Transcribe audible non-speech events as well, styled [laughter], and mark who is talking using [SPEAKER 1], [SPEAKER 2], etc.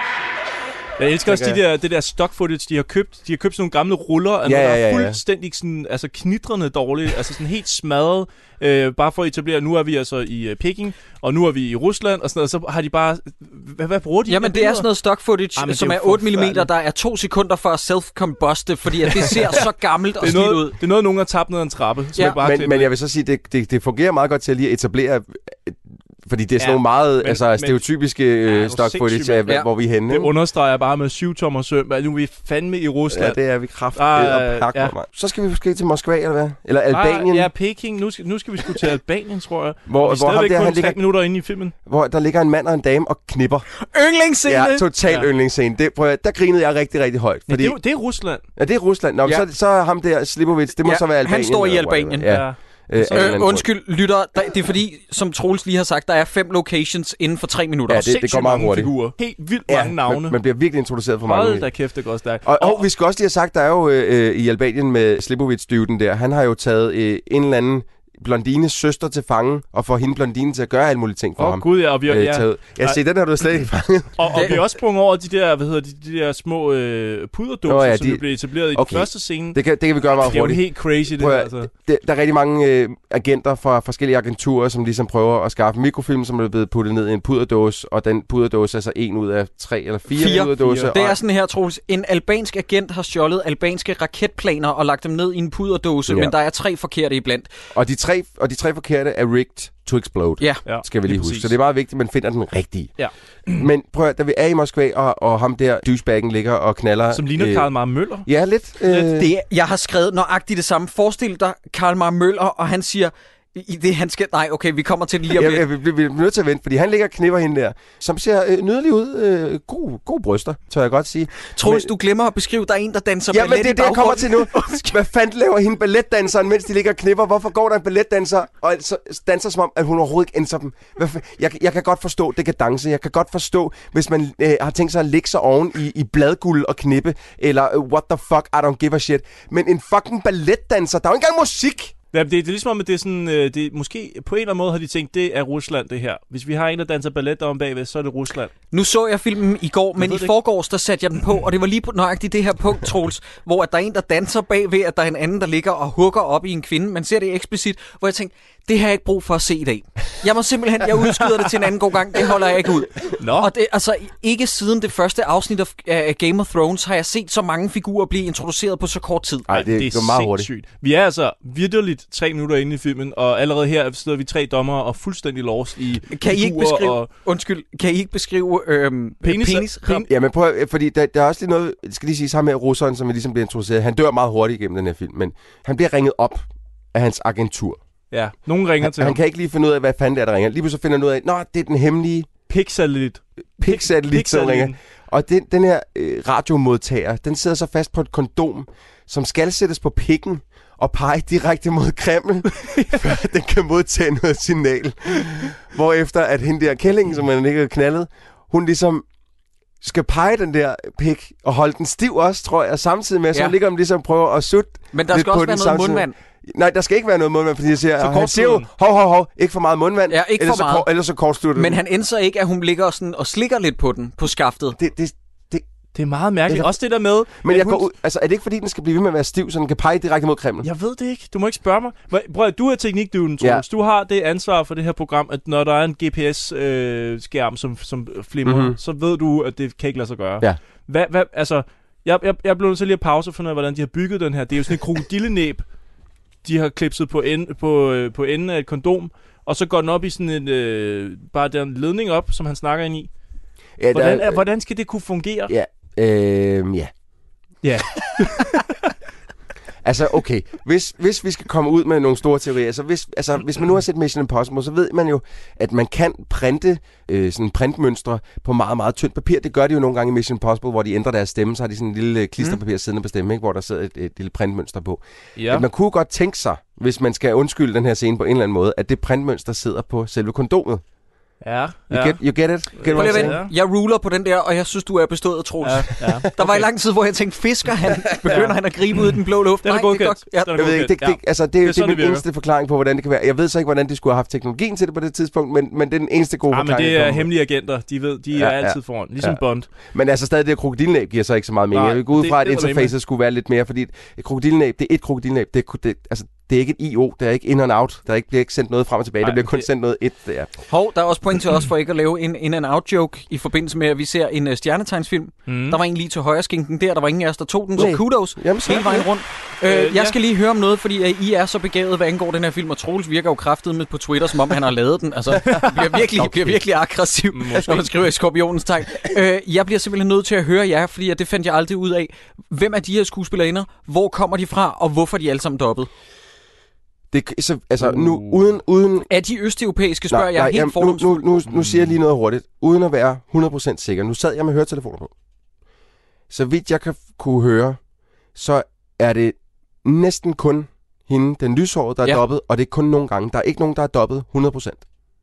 [SPEAKER 1] Jeg elsker også de
[SPEAKER 2] Tænker
[SPEAKER 1] der, det der stock footage, de har købt. De har købt sådan nogle gamle ruller, af
[SPEAKER 2] Ja,
[SPEAKER 1] noget, der
[SPEAKER 2] ja,
[SPEAKER 1] er
[SPEAKER 2] ja, ja.
[SPEAKER 1] fuldstændig sådan, altså knitrende dårligt, altså sådan helt smadret, øh, bare for at etablere, at nu er vi altså i øh, Peking, og nu er vi i Rusland, og sådan noget, og så har de bare, hvad, hvad bruger de?
[SPEAKER 3] Jamen,
[SPEAKER 1] de
[SPEAKER 3] det er
[SPEAKER 1] billeder?
[SPEAKER 3] sådan noget stock footage,
[SPEAKER 1] Ej, men
[SPEAKER 3] Jamen,
[SPEAKER 1] det
[SPEAKER 3] som
[SPEAKER 1] er
[SPEAKER 3] er
[SPEAKER 1] jo
[SPEAKER 3] 8 mm,
[SPEAKER 1] forfærdeligt.
[SPEAKER 3] der er to sekunder for at self-combuste, fordi at det
[SPEAKER 1] [laughs]
[SPEAKER 3] ser så gammelt og
[SPEAKER 1] det er
[SPEAKER 3] slidt
[SPEAKER 1] noget,
[SPEAKER 3] ud.
[SPEAKER 1] det er noget, nogen har tabt ned ad en trappe, som
[SPEAKER 3] Ja.
[SPEAKER 1] ja. bare
[SPEAKER 2] men,
[SPEAKER 1] klippet.
[SPEAKER 2] men jeg vil så sige, det, det, det fungerer meget godt til at lige etablere, øh, fordi det er sådan
[SPEAKER 1] Ja,
[SPEAKER 2] nogle meget
[SPEAKER 1] men-
[SPEAKER 2] altså,
[SPEAKER 1] men-
[SPEAKER 2] stereotypiske
[SPEAKER 1] er
[SPEAKER 2] øh,
[SPEAKER 1] du
[SPEAKER 2] stock footage
[SPEAKER 1] sindssyg,
[SPEAKER 2] af,
[SPEAKER 1] mand?
[SPEAKER 2] ja. hvor vi er henne.
[SPEAKER 1] Det
[SPEAKER 2] ikke?
[SPEAKER 1] understreger bare med syv tommer søm, at nu er vi fandme i Rusland.
[SPEAKER 2] Ja, det er vi kraft
[SPEAKER 1] Ah,
[SPEAKER 2] og pakke
[SPEAKER 1] ja.
[SPEAKER 2] ja. Så skal vi måske til Moskva, eller hvad? Eller Albanien,
[SPEAKER 1] Ah, ja, Peking. Nu skal, nu skal vi sgu til Albanien, tror jeg.
[SPEAKER 2] Hvor-
[SPEAKER 1] Og vi er
[SPEAKER 2] hvor ham
[SPEAKER 1] stadigvæk
[SPEAKER 2] der,
[SPEAKER 1] kun
[SPEAKER 2] han
[SPEAKER 1] tre
[SPEAKER 2] ligger-
[SPEAKER 1] minutter inde i filmen.
[SPEAKER 2] hvor der ligger en mand og en dame og knipper.
[SPEAKER 3] Yndlingsscene!
[SPEAKER 2] Ja, total
[SPEAKER 1] Ja.
[SPEAKER 2] ja. yndlingsscene. Det, prøv at, høre, der grinede jeg rigtig, rigtig højt.
[SPEAKER 1] Fordi...
[SPEAKER 2] Fordi,
[SPEAKER 1] Det, er, jo- det er Rusland.
[SPEAKER 2] ja, det er Rusland. Nå, ja.
[SPEAKER 3] Ja.
[SPEAKER 2] så, så er ham der, Slipovic, det må
[SPEAKER 3] Ja,
[SPEAKER 2] så være
[SPEAKER 3] han
[SPEAKER 2] Albanien.
[SPEAKER 3] står i
[SPEAKER 2] eller whatever.
[SPEAKER 3] Albanien.
[SPEAKER 2] Ja. af en eller anden
[SPEAKER 3] Øh,
[SPEAKER 2] grund.
[SPEAKER 3] undskyld, lytter. Der, det er fordi, som Troels lige har sagt, der er fem locations inden for tre minutter.
[SPEAKER 2] Ja, det, det går meget hurtigt.
[SPEAKER 1] Helt vildt mange
[SPEAKER 2] man-
[SPEAKER 1] navne.
[SPEAKER 2] Man, bliver virkelig introduceret for mange.
[SPEAKER 1] Hold da kæft, det går stærkt.
[SPEAKER 2] Og, og, vi skal også lige have sagt, der er jo øh, øh, i Albanien med Slipovic-dyvden der, han har jo taget øh, en eller anden blondines søster til fange, og får hende blondine til at gøre alle mulige ting for
[SPEAKER 1] Åh,
[SPEAKER 2] ham.
[SPEAKER 1] Gud, ja, og vi- ja.
[SPEAKER 2] Øh, taget. Ja, se, den har du slet ikke fanget.
[SPEAKER 1] Og, og vi er også sprunget over de der, hvad hedder de, de der små øh, puderdåser,
[SPEAKER 2] Nå
[SPEAKER 1] oh,
[SPEAKER 2] ja,
[SPEAKER 1] ja, som
[SPEAKER 2] de-
[SPEAKER 1] de... blev etableret i
[SPEAKER 2] Okay.
[SPEAKER 1] den første scene.
[SPEAKER 2] Det kan, det kan vi gøre meget
[SPEAKER 1] Det er jo
[SPEAKER 2] hurtigt.
[SPEAKER 1] helt crazy, det
[SPEAKER 2] Prøv at-
[SPEAKER 1] der, altså.
[SPEAKER 2] det, der er rigtig mange øh, agenter fra forskellige agenturer, som ligesom prøver at skaffe mikrofilm, som er blevet puttet ned i en puderdåse, og den puderdåse er så en ud af tre eller fire, puderdåser.
[SPEAKER 3] Det
[SPEAKER 2] og-
[SPEAKER 3] er sådan her, Troels. En albansk agent har stjålet albanske raketplaner og lagt dem ned i en puderdåse,
[SPEAKER 2] Ja.
[SPEAKER 3] ja. men der er tre forkerte iblandt.
[SPEAKER 2] Og de tre, og de tre forkerte er rigged to explode,
[SPEAKER 3] Ja.
[SPEAKER 1] Ja,
[SPEAKER 2] skal vi lige
[SPEAKER 1] lige
[SPEAKER 2] huske.
[SPEAKER 1] præcis.
[SPEAKER 2] Så det er meget vigtigt, at man finder den rigtige.
[SPEAKER 1] Ja.
[SPEAKER 2] [clears throat] Men prøv at, høre, da vi er i Moskva, og, og ham der douchebaggen ligger og knaller... øh,
[SPEAKER 1] Som ligner Karl Marr Møller.
[SPEAKER 2] Ja, lidt. Øh,
[SPEAKER 3] Det, er- jeg har skrevet nøjagtigt det samme. Forestil dig Karl Mar Møller, og han siger, i det han skal... Nej, okay, vi kommer til det lige om
[SPEAKER 2] jeg,
[SPEAKER 3] lidt.
[SPEAKER 2] jeg, vi, vi, vi er nødt til at vente, fordi han ligger og knipper hende der, som ser øh, nydelig ud. Øh, god, god bryster, tør jeg godt sige.
[SPEAKER 3] Troels, du glemmer at beskrive, der er en, der danser
[SPEAKER 2] Ja,
[SPEAKER 3] ballet
[SPEAKER 2] men det
[SPEAKER 3] i
[SPEAKER 2] er det, jeg kommer til
[SPEAKER 3] baggrunden.
[SPEAKER 2] nu. [laughs] Hvad fanden laver hende balletdanseren, mens de ligger og knipper? Hvorfor går der en balletdanser og så danser som om, at hun overhovedet ikke ændrer dem? Hvad fa- jeg, jeg kan godt forstå, det kan danse. Jeg kan godt forstå, hvis man øh, har tænkt sig at lægge sig oven i, i bladguld og knippe, eller øh, what the fuck, I don't give a shit. Men en fucking balletdanser, der er jo ikke engang musik!
[SPEAKER 1] Ja, det, det er ligesom, om, at det er sådan, øh, det, måske på en eller anden måde har de tænkt, det er Rusland det her. Hvis vi har en, der danser ballet om bagved, så er det Rusland.
[SPEAKER 3] Nu så jeg filmen i går, men
[SPEAKER 1] ved
[SPEAKER 3] i
[SPEAKER 1] det ikke.
[SPEAKER 3] forgårs, der satte jeg den på, og det var lige på nøjagtigt det her punkt, Troels, hvor at der er en, der danser bagved, at der er en anden, der ligger og hugger op i en kvinde. Man ser det eksplicit, hvor jeg tænkte, det har jeg ikke brug for at se i dag. Jeg må simpelthen, jeg udskyder det til en anden god gang, det holder jeg ikke ud.
[SPEAKER 1] Nå.
[SPEAKER 3] Og det, altså, ikke siden det første afsnit af- af Game of Thrones har jeg set så mange figurer blive introduceret på så kort tid.
[SPEAKER 2] Nej, det, det går meget hurtigt.
[SPEAKER 1] sindssygt. Vi er altså vidderligt tre minutter inde i filmen, og allerede her sidder vi tre dommer og fuldstændig lost i
[SPEAKER 3] Kan I ikke
[SPEAKER 1] figurer
[SPEAKER 3] beskrive,
[SPEAKER 1] og
[SPEAKER 3] undskyld, kan I ikke beskrive øhm,
[SPEAKER 1] penis.
[SPEAKER 3] penis?
[SPEAKER 1] pen,
[SPEAKER 2] Ja, men prøv at, fordi der, der er også lige noget, det skal lige sige sammen med russeren, som vi ligesom bliver introduceret. Han dør meget hurtigt igennem den her film, men han bliver ringet op af hans agentur.
[SPEAKER 1] ja, nogen ringer
[SPEAKER 2] Han,
[SPEAKER 1] til
[SPEAKER 2] han
[SPEAKER 1] ham.
[SPEAKER 2] kan ikke lige finde ud af, hvad fanden det er, der ringer. Lige pludselig finder han ud af, at det er den hemmelige
[SPEAKER 1] Pixelit.
[SPEAKER 2] pixatellit, som
[SPEAKER 1] Pixeliten.
[SPEAKER 2] ringer. Og den, den her øh, radiomodtager, den sidder så fast på et kondom, som skal sættes på pikken og pege direkte mod Kreml,
[SPEAKER 3] [laughs]
[SPEAKER 2] før den kan modtage noget signal. Hvorefter at hende der kælling, som man ikke har knaldet, hun ligesom skal pege den der pik og holde den stiv også, tror jeg, samtidig med, at ja.
[SPEAKER 3] Ja.
[SPEAKER 2] så ligger hun ligesom prøver at sutte
[SPEAKER 3] Men der
[SPEAKER 2] lidt
[SPEAKER 3] skal
[SPEAKER 2] på
[SPEAKER 3] også
[SPEAKER 2] den
[SPEAKER 3] være noget
[SPEAKER 2] samtidig.
[SPEAKER 3] mundvand.
[SPEAKER 2] Nej, der skal ikke være noget mundvand, fordi jeg siger, han
[SPEAKER 1] kortslutter
[SPEAKER 2] siger jo,
[SPEAKER 1] den.
[SPEAKER 2] hov, hov, hov, ikke for meget mundvand,
[SPEAKER 3] Ja, ikke
[SPEAKER 2] ellers,
[SPEAKER 3] for
[SPEAKER 2] Så,
[SPEAKER 3] meget.
[SPEAKER 2] kor- ellers så kortslutter
[SPEAKER 3] Men
[SPEAKER 2] den.
[SPEAKER 3] han indser ikke, at hun ligger sådan og slikker lidt på den, på skaftet.
[SPEAKER 2] Det, det, det,
[SPEAKER 1] Det er meget mærkeligt. Også det der med...
[SPEAKER 2] Men
[SPEAKER 1] at
[SPEAKER 2] jeg
[SPEAKER 1] hun-
[SPEAKER 2] går ud, altså, er det ikke fordi, den skal blive ved med at være stiv, så den kan pege direkte mod Kreml?
[SPEAKER 1] Jeg ved det ikke. Du må ikke spørge mig. Hva- Prøv at- du er teknikdyven, Troels.
[SPEAKER 2] Ja.
[SPEAKER 1] Ja. Du har det ansvar for det her program, at når der er en GPS-skærm, øh, skærm, som, som flimrer,
[SPEAKER 2] Mhm.
[SPEAKER 1] mm-hmm. så ved du, at det kan ikke lade sig gøre.
[SPEAKER 2] Ja.
[SPEAKER 1] Hvad, hvad, altså, jeg, jeg, jeg blev nødt til lige at pause og finde ud af, hvordan de har bygget den her. Det er jo sådan et krokodillenæb, de har klipset på, end, på, øh, på enden af et kondom, og så går den op i sådan en, øh, bare der en ledning op, som han snakker ind i.
[SPEAKER 2] Ja, der,
[SPEAKER 1] Hvordan, er, hvordan skal det kunne fungere?
[SPEAKER 2] Ja, øh, ja.
[SPEAKER 1] Ja.
[SPEAKER 2] Altså, okay, hvis, hvis vi skal komme ud med nogle store teorier, altså hvis, altså, hvis man nu har set Mission Impossible, så ved man jo, at man kan printe øh, sådan printmønstre på meget, meget tyndt papir. Det gør de jo nogle gange i Mission Impossible, hvor de ændrer deres stemme, så har de sådan en lille øh, klisterpapir siddende på stemmen, ikke? hvor der sidder et, et lille printmønster på.
[SPEAKER 1] Ja.
[SPEAKER 2] At man kunne godt tænke sig, hvis man skal undskylde den her scene på en eller anden måde, at det printmønster sidder på selve kondomet.
[SPEAKER 1] Ja.
[SPEAKER 2] You,
[SPEAKER 1] ja.
[SPEAKER 2] get, you get it? Get
[SPEAKER 3] Prøv
[SPEAKER 2] what I'm
[SPEAKER 3] lige at
[SPEAKER 2] saying?
[SPEAKER 3] vente. Jeg ruler på den der, og jeg synes, du er bestået, Troels. Ja,
[SPEAKER 1] Ja,
[SPEAKER 3] okay.
[SPEAKER 1] ja.
[SPEAKER 3] Der var i lang tid, hvor jeg tænkte, fisker han? Begynder ja. han at gribe ud i den blå luft?
[SPEAKER 1] Den er
[SPEAKER 3] Nej, det er
[SPEAKER 1] godkendt.
[SPEAKER 3] godt. Ja.
[SPEAKER 1] Den er
[SPEAKER 2] Jeg ved ikke, det,
[SPEAKER 1] godkendt,
[SPEAKER 2] det, ja. altså, det, det,
[SPEAKER 1] er
[SPEAKER 2] det er
[SPEAKER 1] sådan,
[SPEAKER 2] min
[SPEAKER 1] det virker.
[SPEAKER 2] eneste forklaring på, hvordan det kan være. Jeg ved så ikke, hvordan de skulle have haft teknologien til det på det tidspunkt, men, men det er den eneste gode
[SPEAKER 1] Ah, men
[SPEAKER 2] forklaring.
[SPEAKER 1] det
[SPEAKER 2] jeg
[SPEAKER 1] er
[SPEAKER 2] kommer med.
[SPEAKER 1] hemmelige agenter. De ved, de
[SPEAKER 2] Ja,
[SPEAKER 1] ja, er
[SPEAKER 2] ja.
[SPEAKER 1] altid foran. Ligesom
[SPEAKER 2] Ja.
[SPEAKER 1] ja. Bond.
[SPEAKER 2] Men altså stadig det her krokodilnæb giver så ikke så meget mening.
[SPEAKER 1] Nej,
[SPEAKER 2] jeg vil gå ud
[SPEAKER 1] det-
[SPEAKER 2] fra, at
[SPEAKER 1] det er der med.
[SPEAKER 2] interfacet skulle være lidt mere, fordi et krokodilnæb, det er et krokodilnæb. Det, er ku- det, altså, det er ikke et IO, der er ikke in and out, der er ikke, bliver ikke sendt noget frem og tilbage,
[SPEAKER 1] Nej,
[SPEAKER 2] der bliver kun det...
[SPEAKER 1] det-
[SPEAKER 2] sendt noget et der.
[SPEAKER 3] Hov, der er også point til os for ikke at lave en in and out joke i forbindelse med, at vi ser en uh, stjernetegnsfilm. Mm. Der var en lige til højre skinken der, der var ingen af os, der tog den,
[SPEAKER 2] Nej.
[SPEAKER 3] så kudos
[SPEAKER 2] Jamen, så-
[SPEAKER 3] hele vejen rundt. Øh,
[SPEAKER 1] Øh,
[SPEAKER 3] jeg
[SPEAKER 1] ja.
[SPEAKER 3] skal lige høre om noget, fordi uh, I er så begavet, hvad angår den her film, og Troels virker jo kraftet med på Twitter, som om han har lavet den. [laughs] Altså, bliver virkelig, okay. bliver virkelig aggressiv, Måske. når man skriver i skorpionens tegn. Øh, jeg bliver simpelthen nødt til at høre jer, fordi at det fandt jeg aldrig ud af. Hvem er de her skuespillerinder? Hvor kommer de fra, og hvorfor er de alle sammen dobbelt?
[SPEAKER 2] Det, så,
[SPEAKER 1] Uh.
[SPEAKER 2] altså, nu, uden, uden
[SPEAKER 3] Er de østeuropæiske, spørger jeg helt
[SPEAKER 2] jamen,
[SPEAKER 3] fordomsfuldt.
[SPEAKER 2] nu, nu, nu, nu siger jeg lige noget hurtigt, uden at være 100% sikker. Nu sad jeg med høretelefoner på. Så vidt jeg kan, kunne høre, så er det næsten kun hende, den lyshårede, der er
[SPEAKER 3] Ja.
[SPEAKER 2] ja. dobbet, og det er kun nogle gange. Der er ikke nogen, der er dobbet 100%.